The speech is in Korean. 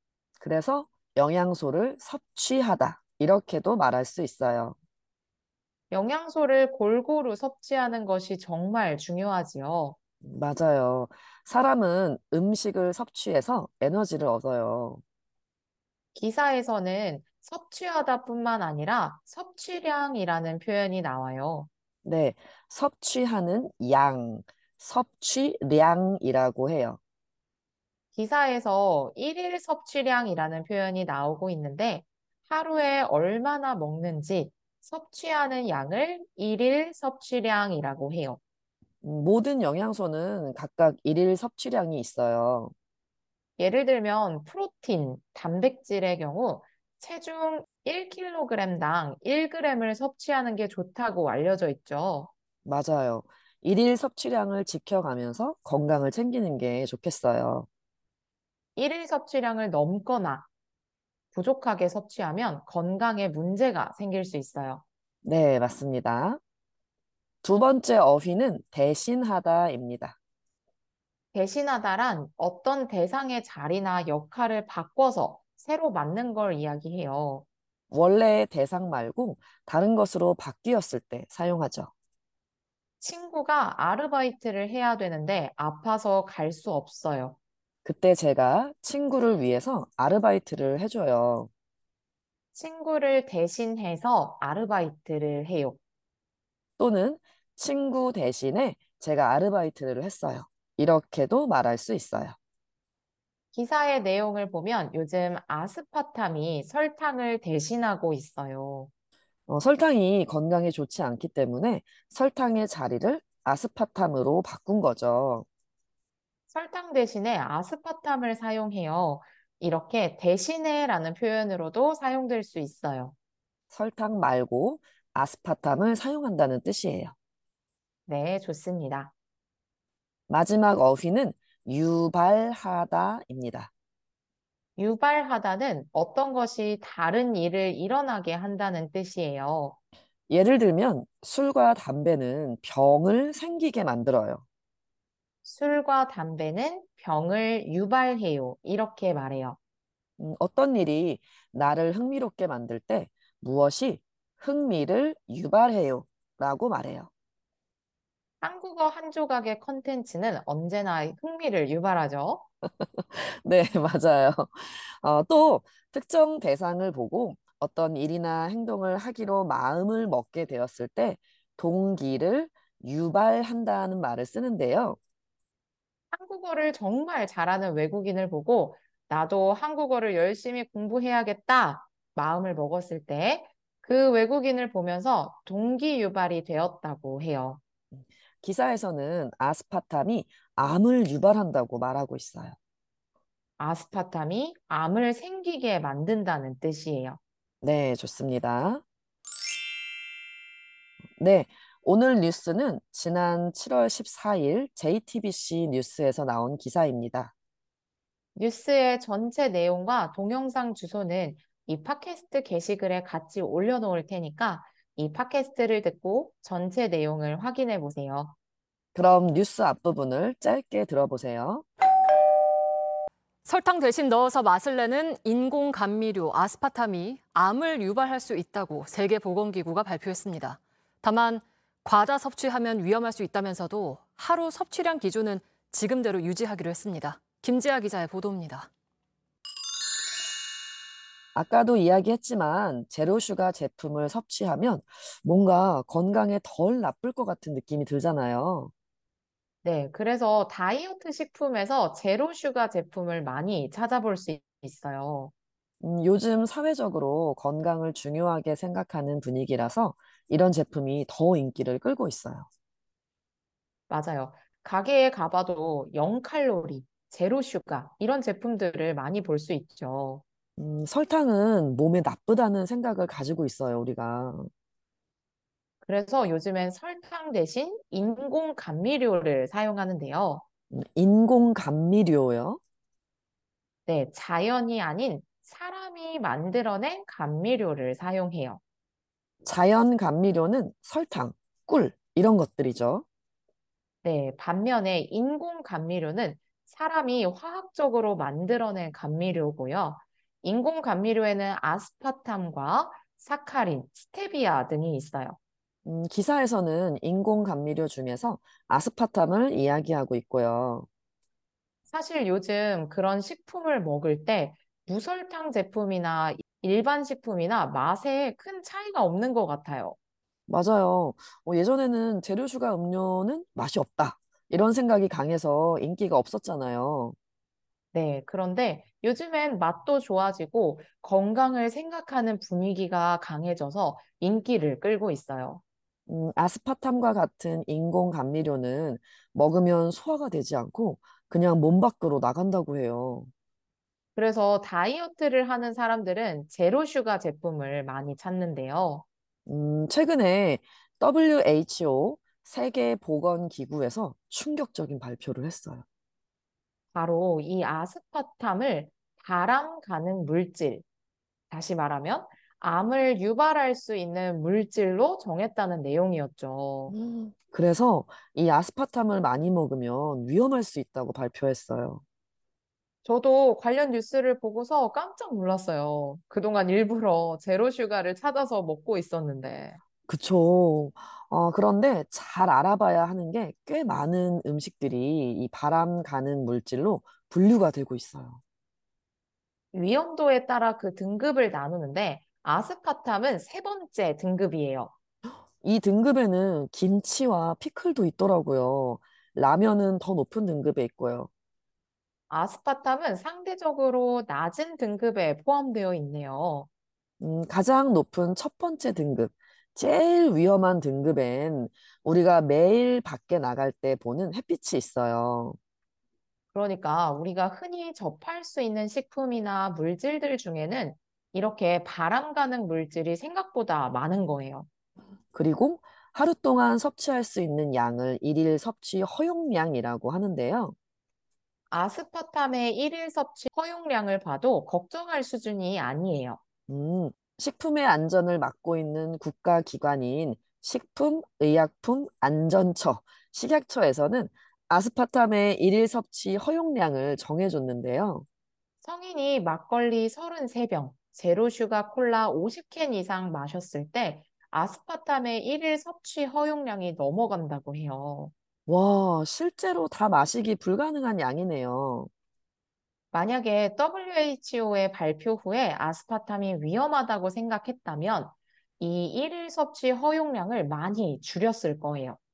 그래서 영양소를 섭취하다. 이렇게도 말할 수 있어요. 영양소를 골고루 섭취하는 것이 정말 중요하지요. 맞아요. 사람은 음식을 섭취해서 에너지를 얻어요. 기사에서는 섭취하다뿐만 아니라 섭취량이라는 표현이 나와요. 네, 섭취하는 양, 섭취량이라고 해요. 기사에서 일일 섭취량이라는 표현이 나오고 있는데 하루에 얼마나 먹는지 섭취하는 양을 일일 섭취량이라고 해요. 음, 모든 영양소는 각각 일일 섭취량이 있어요. 예를 들면 프로틴, 단백질의 경우 체중 1kg당 1g을 섭취하는 게 좋다고 알려져 있죠. 맞아요. 일일 섭취량을 지켜가면서 건강을 챙기는 게 좋겠어요. 일일 섭취량을 넘거나 부족하게 섭취하면 건강에 문제가 생길 수 있어요. 네, 맞습니다. 두 번째 어휘는 대신하다입니다. 대신하다란 어떤 대상의 자리나 역할을 바꿔서 새로 맞는 걸 이야기해요. 원래 대상 말고 다른 것으로 바뀌었을 때 사용하죠. 친구가 아르바이트를 해야 되는데 아파서 갈 수 없어요. 그때 제가 친구를 위해서 아르바이트를 해줘요. 친구를 대신해서 아르바이트를 해요. 또는 친구 대신에 제가 아르바이트를 했어요. 이렇게도 말할 수 있어요. 기사의 내용을 보면 요즘 아스파탐이 설탕을 대신하고 있어요. 어, 설탕이 건강에 좋지 않기 때문에 설탕의 자리를 아스파탐으로 바꾼 거죠. 설탕 대신에 아스파탐을 사용해요. 이렇게 대신해라는 표현으로도 사용될 수 있어요. 설탕 말고 아스파탐을 사용한다는 뜻이에요. 네, 좋습니다. 마지막 어휘는 유발하다입니다. 유발하다는 어떤 것이 다른 일을 일어나게 한다는 뜻이에요. 예를 들면 술과 담배는 병을 생기게 만들어요. 술과 담배는 병을 유발해요. 이렇게 말해요. 음, 어떤 일이 나를 흥미롭게 만들 때 무엇이 흥미를 유발해요 라고 말해요. 한국어 한 조각의 컨텐츠는 언제나 흥미를 유발하죠. 네, 맞아요. 어, 또 특정 대상을 보고 어떤 일이나 행동을 하기로 마음을 먹게 되었을 때 동기를 유발한다는 말을 쓰는데요. 한국어를 정말 잘하는 외국인을 보고 나도 한국어를 열심히 공부해야겠다 마음을 먹었을 때 그 외국인을 보면서 동기 유발이 되었다고 해요. 기사에서는 아스파탐이 암을 유발한다고 말하고 있어요. 아스파탐이 암을 생기게 만든다는 뜻이에요. 네, 좋습니다. 네, 오늘 뉴스는 지난 7월 14일 JTBC 뉴스에서 나온 기사입니다. 뉴스의 전체 내용과 동영상 주소는 이 팟캐스트 게시글에 같이 올려놓을 테니까 이 팟캐스트를 듣고 전체 내용을 확인해 보세요. 그럼 뉴스 앞부분을 짧게 들어보세요. 설탕 대신 넣어서 맛을 내는 인공 감미료 아스파탐이 암을 유발할 수 있다고 세계보건기구가 발표했습니다. 다만 과다 섭취하면 위험할 수 있다면서도 하루 섭취량 기준은 지금대로 유지하기로 했습니다. 김지아 기자의 보도입니다. 아까도 이야기했지만 제로슈가 제품을 섭취하면 뭔가 건강에 덜 나쁠 것 같은 느낌이 들잖아요. 네, 그래서 다이어트 식품에서 제로 슈가 제품을 많이 찾아볼 수 있어요. 음, 요즘 사회적으로 건강을 중요하게 생각하는 분위기라서 이런 제품이 더 인기를 끌고 있어요. 맞아요. 가게에 가봐도 0칼로리, 제로 슈가 이런 제품들을 많이 볼 수 있죠. 음, 설탕은 몸에 나쁘다는 생각을 가지고 있어요, 우리가. 그래서 요즘엔 설탕 대신 인공 감미료를 사용하는데요. 음, 인공 감미료요? 네, 자연이 아닌 사람이 만들어낸 감미료를 사용해요. 자연 감미료는 설탕, 꿀, 이런 것들이죠. 네, 반면에 인공 감미료는 사람이 화학적으로 만들어낸 감미료고요. 인공 감미료에는 아스파탐과 사카린, 스테비아 등이 있어요. 음, 기사에서는 인공 감미료 중에서 아스파탐을 이야기하고 있고요. 사실 요즘 그런 식품을 먹을 때 무설탕 제품이나 일반 식품이나 맛에 큰 차이가 없는 것 같아요. 맞아요. 어, 예전에는 재료슈가 음료는 맛이 없다. 이런 생각이 강해서 인기가 없었잖아요. 네, 그런데 요즘엔 맛도 좋아지고 건강을 생각하는 분위기가 강해져서 인기를 끌고 있어요. 음, 아스파탐과 같은 인공 감미료는 먹으면 소화가 되지 않고 그냥 몸 밖으로 나간다고 해요. 그래서 다이어트를 하는 사람들은 제로 슈가 제품을 많이 찾는데요. 음, 최근에 WHO 세계 보건 기구에서 충격적인 발표를 했어요. 바로 이 아스파탐을 발암 가능 물질, 다시 말하면 암을 유발할 수 있는 물질로 정했다는 내용이었죠. 음, 그래서 이 아스파탐을 많이 먹으면 위험할 수 있다고 발표했어요. 저도 관련 뉴스를 보고서 깜짝 놀랐어요. 그동안 일부러 제로 슈가를 찾아서 먹고 있었는데. 그쵸. 어, 그런데 잘 알아봐야 하는 게 꽤 많은 음식들이 이 발암 가능 물질로 분류가 되고 있어요. 위험도에 따라 그 등급을 나누는데 아스파탐은 세 번째 등급이에요. 이 등급에는 김치와 피클도 있더라고요. 라면은 더 높은 등급에 있고요. 아스파탐은 상대적으로 낮은 등급에 포함되어 있네요. 음, 가장 높은 첫 번째 등급, 제일 위험한 등급엔 우리가 매일 밖에 나갈 때 보는 햇빛이 있어요. 그러니까 우리가 흔히 접할 수 있는 식품이나 물질들 중에는 이렇게 발암 가능 물질이 생각보다 많은 거예요. 그리고 하루 동안 섭취할 수 있는 양을 일일 섭취 허용량이라고 하는데요. 아스파탐의 일일 섭취 허용량을 봐도 걱정할 수준이 아니에요. 음, 식품의 안전을 맡고 있는 국가기관인 식품의약품안전처, 식약처에서는 아스파탐의 일일 섭취 허용량을 정해줬는데요. 성인이 막걸리 33병, 제로 슈가 콜라 50캔 이상 마셨을 때 아스파탐의 일일 섭취 허용량이 넘어간다고 해요. 와, 실제로 다 마시기 불가능한 양이네요. 만약에 WHO의 발표 후에 아스파탐이 위험하다고 생각했다면 이 일일 섭취 허용량을 많이 줄였을 거예요.